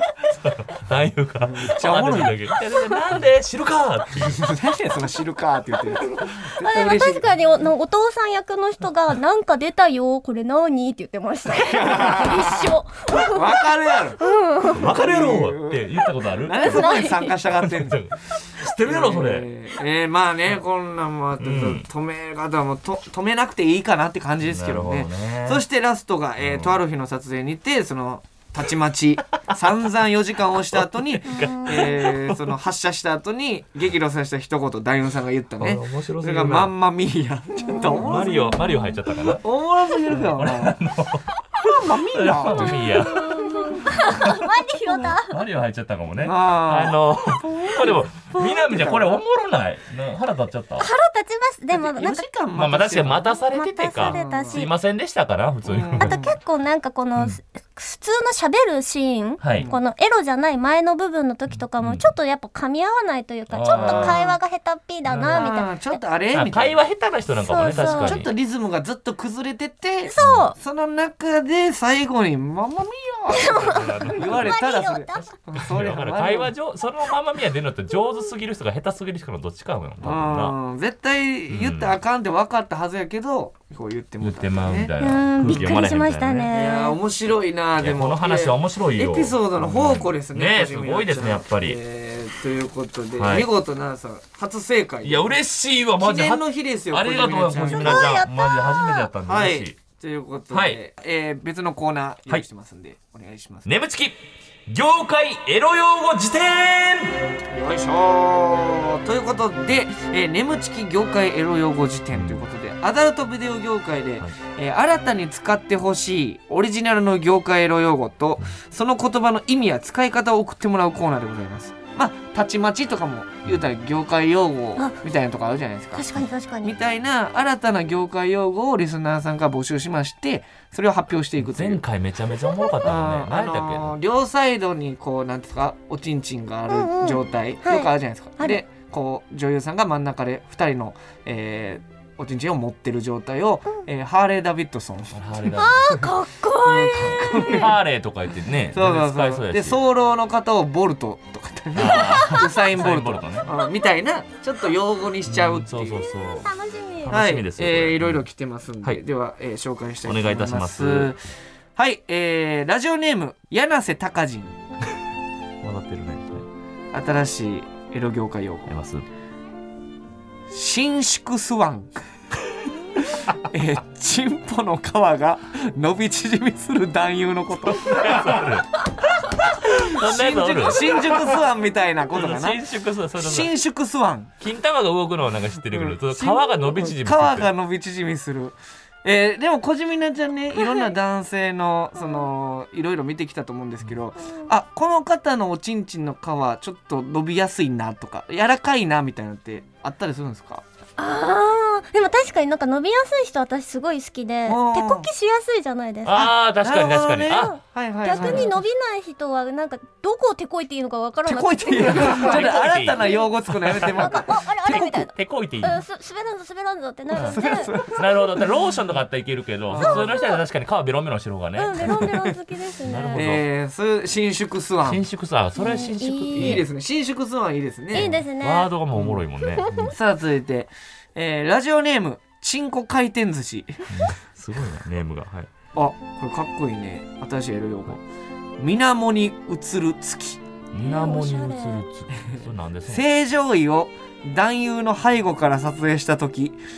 ああいう かめっちゃおもろいけどいやだってなんで知るか!」っていう何やねんその知るかって言ってるやあつで絶対も嬉しい確かにおのお父さん役の人が「なんか出たよこれ何?」って言ってま した一緒わかるやろ 「分かるやろ!」って言ったことある何でそこに参加したがってんのそうってるやろそれ、えーえーまあねこんなんもあって、うん止め方もと止めなくていいかなって感じですけどねなるほどねそしてラストが、えーとある日の撮影にてそのたちま ち散々4時間をした後に、えーその発射した後に激怒させた一言大音さんが言ったねこれ面白すぎるなそれが「まんまミーや」ちょっとおもろマすぎリオマリオ入っちゃったかなおもろすぎる からな「まんまミーや」マリオリオだ。マリオ入っちゃったかもねあーあ のこれでもみなみちゃんこれおもろないな腹立っちゃった腹立ちます。でもな4んか時間まあま待あた確せかるに待たされて待てたさかれたすいし。ませんでしたかな普通に、うんあと結構なんかこの、す普通の喋るシーン、 はいこのエロじゃない前の部分の時とかうんもちょっとやっぱ噛み合わないというか、あーちょっと会話が下手っぴだなみたいあなーちょっとあれあみたい会な話下手な人なんかもねそうそう確かにちょっとリズムがずっと崩れててそうその中で最後に「ママミーよ!」言われたらそ れマそれだから会話上そのままみや出るのって上手すぎる人が下手すぎる人のどっちかやもん多分なうん絶対言ったらあかんって分かったはずやけど、こう言っても言うったてまうみたいなうん空びっ気く読りまれへしんみまたしいなたねいやーね面白いなーいでやもこの話は面白いエよピソードの宝庫ですね,、ねえすごいですねやっぱりえーということで、はい見事なあさん初正解いや嬉しいわマ記ジで念の日ですよありがとう小小島島ちちゃんゃんマジで初めてやったんでは嬉しいいということで、はいえー別のコーナー用意してますんで、お願いします眠ちき業界エロ用語辞典よいしょーということで、えー眠ちき業界エロ用語辞典ということで、アダルトビデオ業界で、はいえー新たに使ってほしいオリジナルの業界エロ用語と、その言葉の意味や使い方を送ってもらうコーナーでございます。まあ、たちまちとかも、言うたら業界用語あみたいなとこあるじゃないですか。確かに確かにみたいな新たな業界用語をリスナーさんから募集しまして、それを発表していくという前回めちゃめちゃおもろかったもんねあ何だっけ、のー両サイドにこうなんていうんですかおちんちんうがんうあるん状態、はいよくあるじゃないですか。あるでこう女優さんが真ん中で2人の、えーおちんちんを持ってる状態を、えーハーレー・ダビッドソン。ハーレーだあかっこいいハーレーとか言ってねそうそう全然使えそうそうやしで早漏の方をボルトとかって ねあウサイン・ボルトウサインボルトうんみたいなちょっと用語にしちゃうっーてそういそうう。そう楽しみ楽しみですよはい、こえーれいろいろ来てますんで、はいでは、えー紹介したいと思います。お願いいたしますはい、えーラジオネーム柳瀬隆人、笑ってるねは新しいエロ業界用語い。あります伸縮スワン えー、チンポの皮が伸び縮みする男優のことそんなやつおる新宿スワンみたいなことかな伸縮そうそうそう伸縮スワン金玉が動くのはなんか知ってるけど、うんその皮が伸び縮み皮するってが伸び縮みするえーでも小島なちゃんねいろんな男性のそのいろいろ見てきたと思うんですけどあこの方のおちんちんの皮ちょっと伸びやすいなとか柔らかいなみたいなのってあったりするんですかあーでも確かになんか伸びやすい人私すごい好きで手うんこきしやすいじゃないですかああ確かになるほ確どかに、ねあはいはいはい逆に伸びない人はなんかどこを手こいていいのかわから手なこくいてていいちょっと新た な用語つくのやめてもらなっんかああれあれみたいな手こいていい、うんす滑らんぞ滑らんぞってなるんでなるほどだからローションとかあったらいけるけど普通の人は確かに皮ベロンベロンしてる方がね、うんベロンベロン好きですなるほねどえー、そういう伸縮スワン。伸縮さそれは伸縮、うんいいですすね。伸縮スワンいいですね。いいですねワードがもうおもろいもんね、うんさあ続いて、えー、ラジオネームチンコ回転寿司。すごいなネームがはいあ、これかっこいいね。新しいエロ用語。水面に映る月。水面に映るおしゃれつそれなんでそん正常位を男優の背後から撮影した時